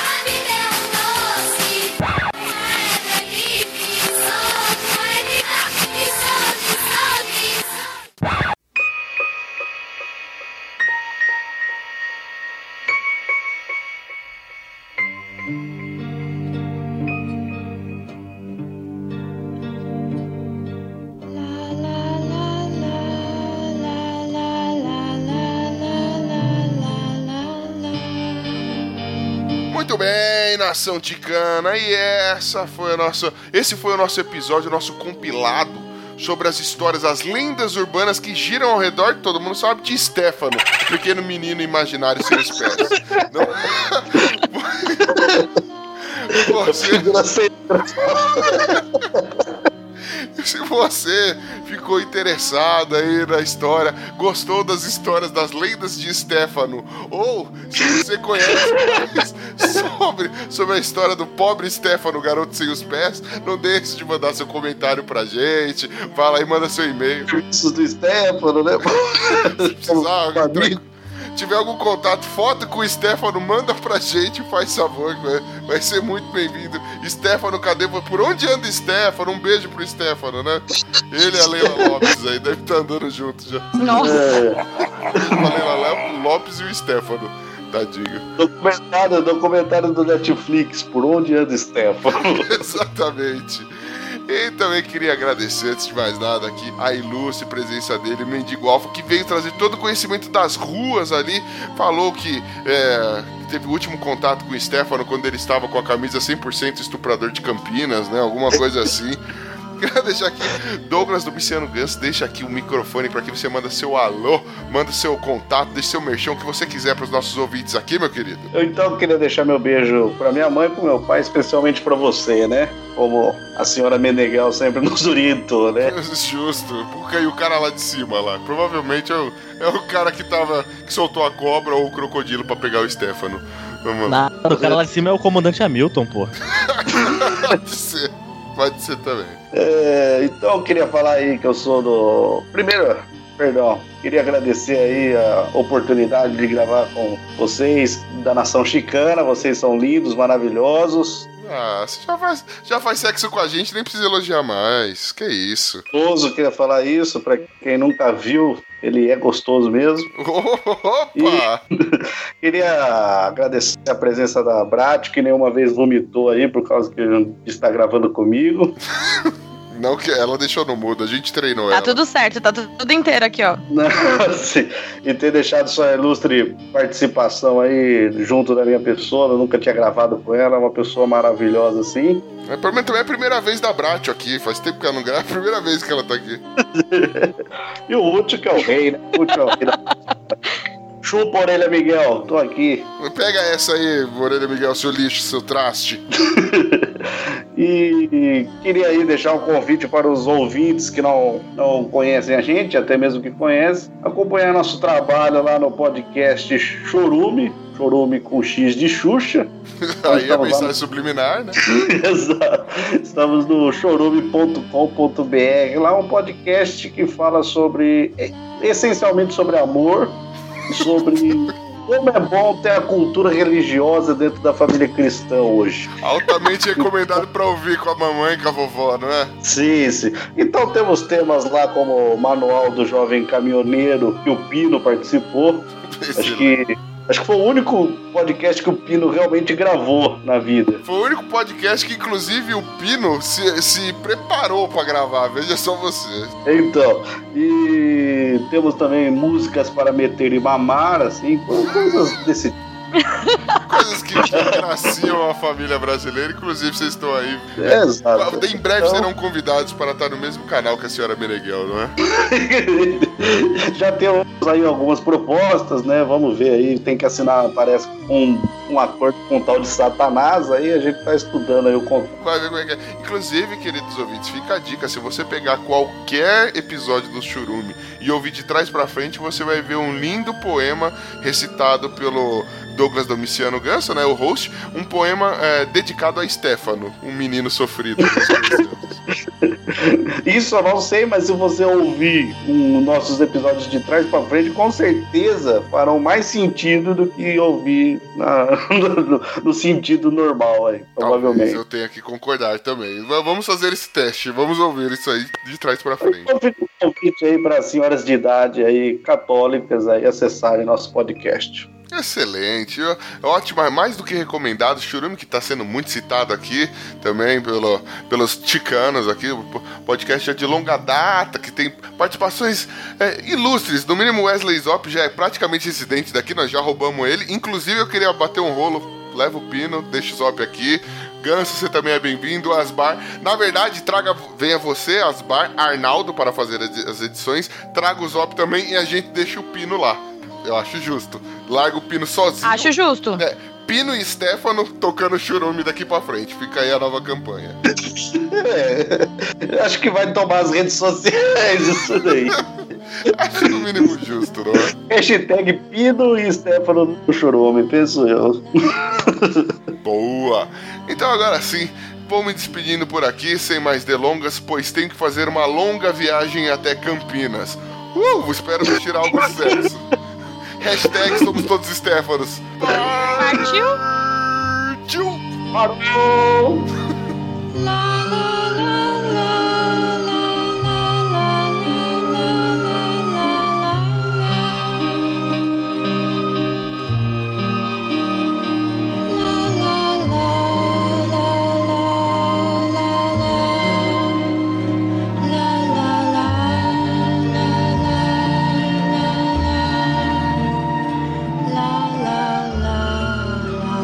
Ticana, e essa foi a nossa, esse foi o nosso episódio, o nosso compilado sobre as histórias, as lendas urbanas que giram ao redor, todo mundo sabe, de Stefano, pequeno menino imaginário sem os pés. Não- Você, Figura sem- se você ficou interessado aí na história, gostou das histórias das lendas de Stefano, ou se você conhece mais sobre, sobre a história do pobre Stefano, garoto sem os pés, não deixe de mandar seu comentário pra gente. Lá e manda seu e-mail. Isso do Stefano, né? Se precisar, tiver algum contato, foto com o Stefano, manda pra gente, faz favor, que vai, vai ser muito bem-vindo. Stefano, cadê? Por onde anda Stefano? Um beijo pro Stefano, né? Ele e a Leila Lopes aí, deve estar andando junto já. Nossa. É, A Leila Lopes e o Stefano, tadinho. documentário, documentário do Netflix, por onde anda Stefano? Exatamente. E também queria agradecer, antes de mais nada, aqui a ilustre presença dele, o Mendigo Alfa, que veio trazer todo o conhecimento das ruas ali. Falou que é, teve o último contato com o Stefano quando ele estava com a camisa 100% estuprador de Campinas, né? Alguma coisa assim. Queria deixar aqui, Douglas do Luciano Ganso, deixa aqui o microfone para que você manda seu alô, manda seu contato, deixe seu merchão, o que você quiser para os nossos ouvintes aqui, meu querido. Eu então queria deixar meu beijo pra minha mãe e pro meu pai, especialmente pra você, né? Como a senhora Meneghel sempre nos orientou, né? Justo, porque aí o cara lá de cima lá, provavelmente é o, é o cara que tava, que soltou a cobra ou o crocodilo para pegar o Stefano. Nada, o cara lá de cima é o comandante Hamilton, pô. Pode ser, pode ser também. É, então eu queria falar aí que eu sou do. Primeiro, perdão, queria agradecer aí a oportunidade de gravar com vocês da Nação Chicana. Vocês são lindos, maravilhosos. Ah, você já faz, já faz sexo com a gente, nem precisa elogiar mais. Que isso? Gostoso, queria falar isso. Pra quem nunca viu, ele é gostoso mesmo. Opa! Queria agradecer a presença da Brat, que nenhuma vez vomitou aí por causa que está gravando comigo. Não que ela deixou no mudo, a gente treinou Tá ela. tudo certo, tá tudo inteiro aqui, ó. Sim, e ter deixado sua ilustre participação aí junto da minha pessoa. Eu nunca tinha gravado com ela, é uma pessoa maravilhosa assim. É, pelo menos também é a primeira vez da Brat aqui, faz tempo que ela não grava, é a primeira vez que ela tá aqui. E o último que é o rei, né? O último é o rei da... Chupa a orelha, Miguel, tô aqui. Pega essa aí, Moreira Miguel, seu lixo, seu traste. E queria aí deixar um convite para os ouvintes que não, não conhecem a gente, até mesmo que conhecem, acompanhar nosso trabalho lá no podcast Chorume, Chorume com X de Xuxa. Aí a estamos lá mensagem no- subliminar, né? Exato. Estamos no chorume.com.br, lá um podcast que fala sobre, essencialmente sobre amor, sobre como é bom ter a cultura religiosa dentro da família cristã hoje. Altamente recomendado pra ouvir com a mamãe e com a vovó, não é? Sim, sim. Então temos temas lá como o Manual do Jovem Caminhoneiro, que o Pino participou. Acho que, acho que foi o único podcast que o Pino realmente gravou na vida. Foi o único podcast que, inclusive, o Pino se, se preparou pra gravar. Veja só você. Então, e temos também músicas para meter e mamar, assim, co- coisas desse tipo. Coisas que, agraciam a família brasileira. Inclusive, vocês estão aí. Exato. Em breve Então- serão convidados para estar no mesmo canal que a senhora Meneghel, não é? Já temos aí algumas propostas, né? Vamos ver aí, tem que assinar, parece, um, um acordo com o tal de Satanás, aí a gente tá estudando aí o contrato. É que é. Inclusive, queridos ouvintes, fica a dica: se você pegar qualquer episódio do Churume e ouvir de trás pra frente, você vai ver um lindo poema recitado pelo Douglas Domiciano Ganso, né? O host. Um poema é, dedicado a Stefano, um menino sofrido. Isso eu não sei, mas se você ouvir um, nossos episódios de trás pra frente, com certeza farão mais sentido do que ouvir na- no, no sentido normal aí, Talvez provavelmente. eu tenha que concordar também. Vamos fazer esse teste, vamos ouvir isso aí de trás pra frente. Então fica um convite aí para senhoras de idade aí, católicas aí, acessarem nosso podcast. Excelente, ó- ótimo, é mais do que recomendado. Churume que está sendo muito citado aqui também pelo, pelos ticanos aqui. O po- podcast é de longa data, que tem participações é, ilustres. No mínimo, Wesley Zop já é praticamente residente daqui, nós já roubamos ele. Inclusive, eu queria bater um rolo. Leva o pino, deixa o Zop aqui. Ganso, você também é bem-vindo. Asbar, na verdade, traga, venha você, Asbar, Arnaldo, para fazer as edições. Traga o Zop também e a gente deixa o pino lá. Eu acho justo. Larga o Pino sozinho. Acho justo. É, Pino e Stefano tocando churume daqui pra frente. Fica aí a nova campanha. É, acho que vai tomar as redes sociais isso daí. Acho no mínimo justo, não é? Hashtag Pino e Stefano no Chorume, penso eu. Boa! Então agora sim, vou me despedindo por aqui, sem mais delongas, pois tenho que fazer uma longa viagem até Campinas. Uh, espero vestir algo sexo. Hashtag somos todos Stefanos. Partiu? Tchau! Parou!